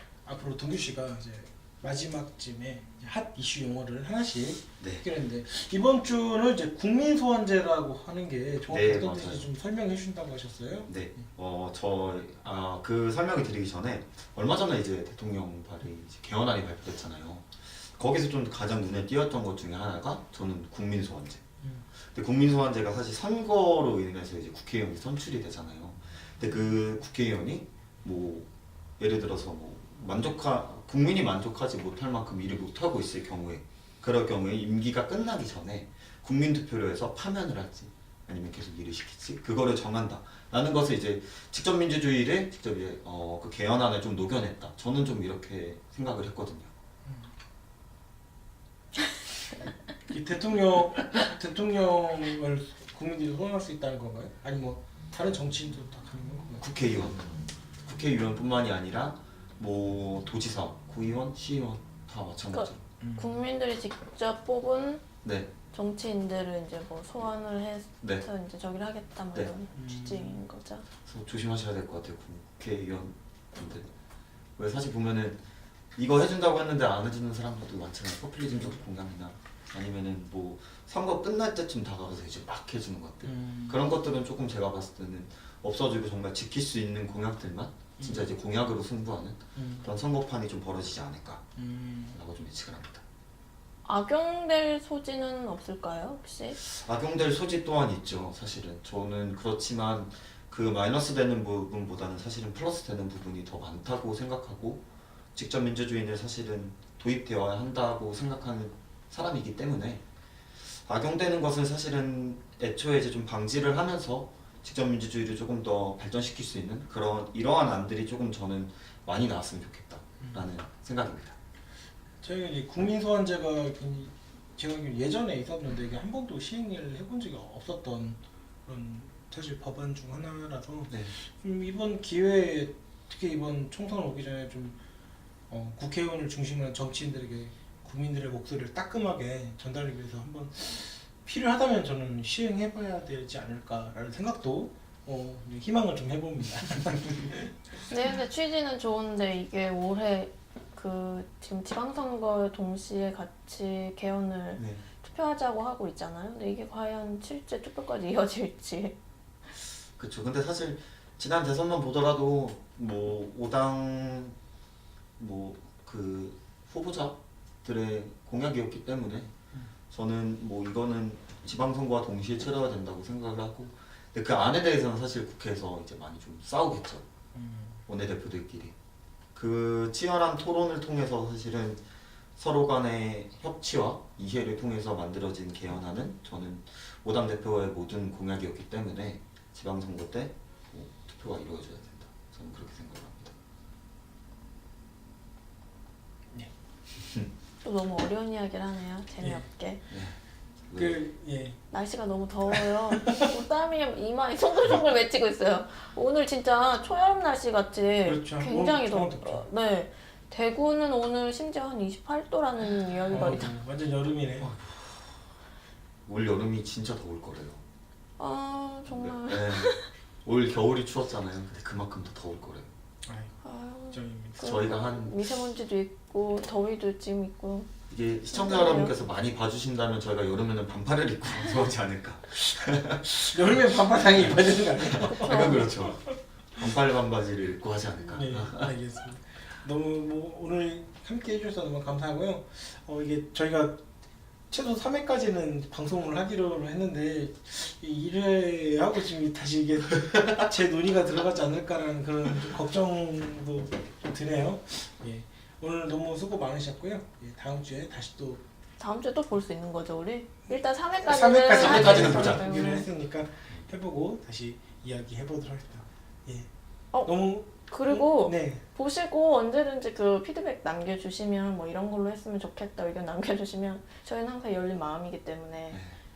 앞으로 동규 씨가 이제 마지막쯤에 핫 이슈 용어를 하나씩 네. 해결했는데 이번 주는 이제 국민 소환제라고 하는 게 정확히 네, 어떤 맞아요. 뜻인지 좀 설명해 주신다고 하셨어요. 네. 어, 저, 아, 그 설명을 드리기 전에 얼마 전에 이제 대통령 발의 이제 개헌안이 발표됐잖아요. 거기서 좀 가장 눈에 띄었던 것 중에 하나가 저는 국민소환제. 음. 근데 국민소환제가 사실 선거로 인해서 이제 국회의원이 선출이 되잖아요. 근데 그 국회의원이 뭐 예를 들어서 뭐 만족하 국민이 만족하지 못할 만큼 일을 못 하고 있을 경우에 그럴 경우에 임기가 끝나기 전에 국민투표로 해서 파면을 할지 아니면 계속 일을 시킬지 그거를 정한다. 라는 것을 이제 직접 민주주의를 직접 이제 어, 그 개헌안을 좀 녹여냈다. 저는 좀 이렇게 생각을 했거든요. 이 대통령 대통령을 국민들이 소환할 수 있다는 건가요? 아니 뭐 다른 정치인도 다 가능한 건가요? 국회의원, 국회의원뿐만이 아니라 뭐 도지사, 구의원, 시의원 다 마찬가지로. 음. 국민들이 직접 뽑은 네, 정치인들을 이제 뭐 소환을 해서 네. 이제 저기를 하겠다 뭐 네. 이런 음. 취지인 거죠. 그래서 조심하셔야 될 것 같아요, 국회의원 분들. 왜 사실 보면은 이거 해준다고 했는데 안 해주는 사람들도 많잖아요. 포퓰리즘적 공약이나 아니면은 뭐 선거 끝날 때쯤 다가가서 이제 막 해주는 것들. 음. 그런 것들은 조금 제가 봤을 때는 없어지고 정말 지킬 수 있는 공약들만 진짜 이제 공약으로 승부하는 음. 그런 선거판이 좀 벌어지지 않을까라고 음. 좀 예측을 합니다. 악용될 소지는 없을까요 혹시? 악용될 소지 또한 있죠. 사실은 저는 그렇지만 그 마이너스 되는 부분보다는 사실은 플러스 되는 부분이 더 많다고 생각하고 직접 민주주의는 사실은 도입되어야 한다고 생각하는 사람이기 때문에 악용되는 것은 사실은 애초에 이제 좀 방지를 하면서 직접 민주주의를 조금 더 발전시킬 수 있는 그런 이러한 안들이 조금 저는 많이 나왔으면 좋겠다라는 생각입니다. 저희가 이제 국민 소환제가 제가 예전에 있었는데 이게 한 번도 시행을 해본 적이 없었던 그런 사실 법안 중 하나라서 네. 좀 이번 기회에 특히 이번 총선 오기 전에 좀 어, 국회의원을 중심으로 한 정치인들에게 국민들의 목소리를 따끔하게 전달하기 위해서 한번 필요하다면 저는 시행해봐야 되지 않을까라는 생각도 어, 희망을 좀 해봅니다. 네, 근데 취지는 좋은데 이게 올해 그 지금 지방선거 동시에 같이 개헌을 네. 투표하자고 하고 있잖아요. 근데 이게 과연 실제 투표까지 이어질지. 그렇죠. 근데 사실 지난 대선만 보더라도 뭐 오당 뭐 그 후보자들의 공약이었기 때문에 저는 뭐 이거는 지방선거와 동시에 치러야 된다고 생각을 하고 근데 그 안에 대해서는 사실 국회에서 이제 많이 좀 싸우겠죠. 원내대표들끼리 그 치열한 토론을 통해서 사실은 서로 간의 협치와 이해를 통해서 만들어진 개헌안은 저는 오당 대표의 모든 공약이었기 때문에 지방선거 때 뭐, 투표가 이루어져야 된다. 저는 그렇게 생각을 합니다. 또 너무 어려운 이야기를 하네요. 재미없게. 그 예. 날씨가 너무 더워요. 뭐 땀이 이마에 송글송글 맺히고 있어요. 오늘 진짜 초여름 날씨 같이 그렇죠. 굉장히 더. 덥죠. 네. 대구는 오늘 심지어 한 28도라는 이야기가 어, 있다. 완전 여름이네. 올 여름이 진짜 더울 거래요. 아 정말. 네. 올 겨울이 추웠잖아요. 근데 그만큼 더 더울 거래요. 아이고. 아유 걱정입니다. 그 저희가 한 미세먼지도 있고 더위도 지금 있고 이게 시청자 여러분께서 많이 봐주신다면 저희가 여름에는 반팔을 입고 나오지 않을까. 여름에 반바탕에 입어야 되는 거 아니에요? 약간 그렇죠. 반팔 반바지를 입고 하지 않을까. 네, 알겠습니다. 너무 뭐 오늘 함께 해주셔서 너무 감사하고요. 어 이게 저희가 최소 3회까지는 방송을 하기로 했는데 이 1회 하고 지금 다시 이게 제 논의가 들어가지 않을까라는 그런 좀 걱정도 좀 드네요. 예. 오늘 너무 수고 많으셨고요. 예, 다음 주에 다시 또 다음 주에 또 볼 수 있는 거죠 우리? 일단 3회까지는 3회까지 3회까지는 보자. 준비를 했으니까 해보고 다시 이야기 해보도록 하겠습니다. 예. 어, 너무 그리고 네. 보시고 언제든지 그 피드백 남겨주시면 뭐 이런 걸로 했으면 좋겠다 의견 남겨주시면 저희는 항상 열린 마음이기 때문에 네.